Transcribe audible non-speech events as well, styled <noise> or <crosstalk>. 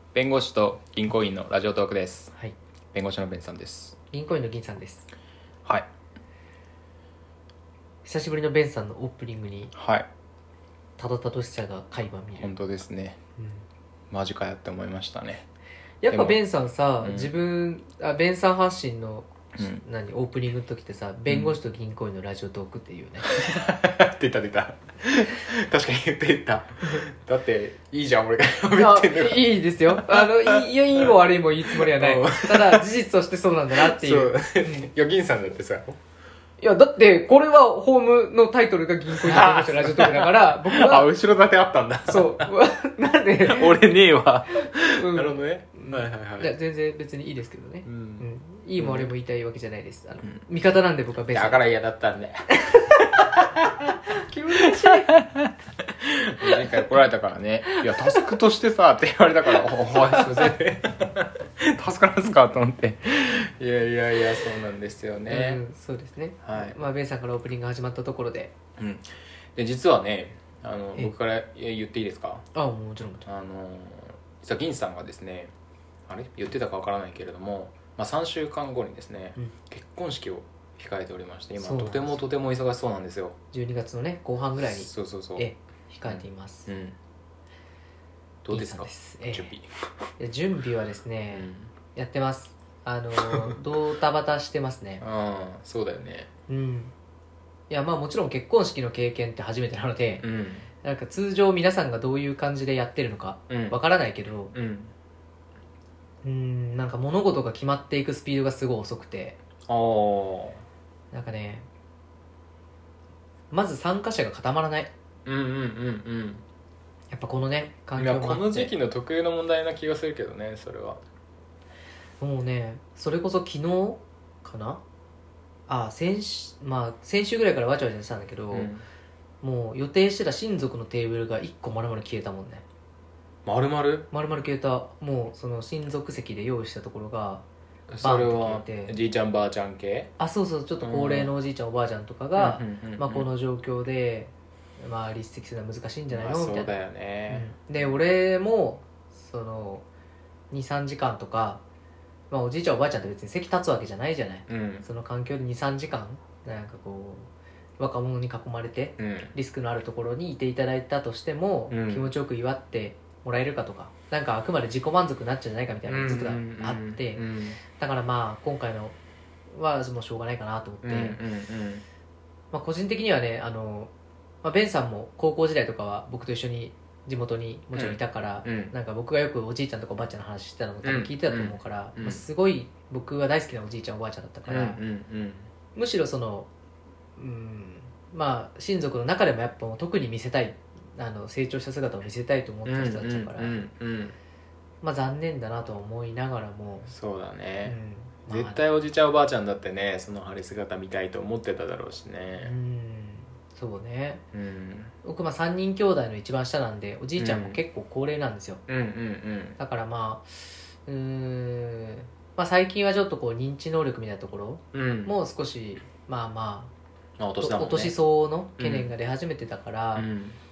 弁護士と銀行員のラジオトークですはい。弁護士のベンさんです銀行員の銀さんです。はい久しぶりのベンさんのオープニングに、はいたどたどしさが垣間見え本る。当ですねうんマジかよって思いましたね <laughs> やっでぱもベンさんさ、うん自分、あ、ベンさん発信の、うん何、オープニングの時ってさ、弁護士と銀行員のラジオトークっていうね。 <laughs> 出た出た確かに言ってただっていいじゃん俺があ喋ってんだからいいですよ。あの、いいいいも悪いも言うつもりは <laughs> ないうん。ただ、事実としてそうなんだなっていう。そういや銀さんだってさいや、だって、これはホームのタイトルが銀行員の弁護士のラジオトークだから、僕 <laughs> あは、後ろ盾あったん <laughs> だそう、なんで、俺ねえわ、うんなるほどねうんはいはいはいいや全然別にいいですけどねう、うんん、いいも悪いも言いたいわけじゃないですあの、うん味方なんで僕はベースだから嫌だったんだよ気持ち悪い前回来られたからね「いやタスクとしてさ」って言われたから「おお前すいませんタスクなんすか?」と思っていやいやいやそうなんですよねうん、そうですね、はいまあ、ベンさんからオープニングが始まったところでうん、で実はねあのえ僕からいや言っていいですかあもうもちろんもちあの実は銀さんがですねあれ言ってたかわからないけれども、まあ、3週間後にですね、うん結婚式を控えておりまして今そうなとんですてもとても忙しそうなんですよろん12月のね後半ぐらいにそうそうそうええ控えています、うんどうですかいいさんです準え備、えいや準備はですね、やってます <laughs> あのードタバタしてますねうんうんそうだよねうんいやまあもちろん結婚式の経験って初めてなので、うんなんか通常皆さんがどういう感じでやってるのかうんわからないけど、うんうーんなんか物事が決まっていくスピードがすごい遅くてああなんかねまず参加者が固まらないうんうんうんやっぱこのねうん環い境やもこあのっ時て期の特有の問題な気がするけどねそれはもうねそれこそ昨日かなあ先週まあ先週ぐらいからわちゃわちゃしてたんだけど、うんもう予定してた親族のテーブルが1個丸々消えたもんねまるまる丸々消えたもうその親族席で用意したところがそれはバンって消えてじいちゃんばあちゃん系あそうそうちょっと高齢のおじいちゃん、おばあちゃんとかが、うんうんうんうんまあ、この状況で、まあ、離出席するのは難しいんじゃないまあのみたそいうなだよねうんで俺もその23時間とか、まあ、おじいちゃんおばあちゃんって別に席立つわけじゃないじゃないうんその環境で23時間なんかこう若者に囲まれてうんリスクのあるところにいていただいたとしても、うん気持ちよく祝ってもらえるかとかなんかあくまで自己満足になっちゃうんじゃないかみたいなずっとがあって、うんだからまあ今回のはもうしょうがないかなと思って、うんうんうんまあ、個人的にはねあの、まあ、ベンさんも高校時代とかは僕と一緒に地元にもちろんいたから、うんうんなんか僕がよくおじいちゃんとかおばあちゃんの話してたのも多分聞いてたと思うから、うんうんまあ、すごい僕が大好きなおじいちゃんおばあちゃんだったから、うんうんむしろそのうんまあ親族の中でもやっぱもう特に見せたいあの成長した姿を見せたいと思ってた人たちだから、うんうんうんまあ残念だなとは思いながらも、そうだうねんまあ絶対おじいちゃんおばあちゃんだってねその晴れ姿見たいと思ってただろうしうねんそうねうん僕まあ3人兄弟の一番下なんでおじいちゃんもうん結構高齢なんですよ、うんうんうんだからまあうーん、まあ、最近はちょっとこう認知能力みたいなところうんもう少し、まあままあおあ、年だもんおね年相応の懸念が出始めてたからううんん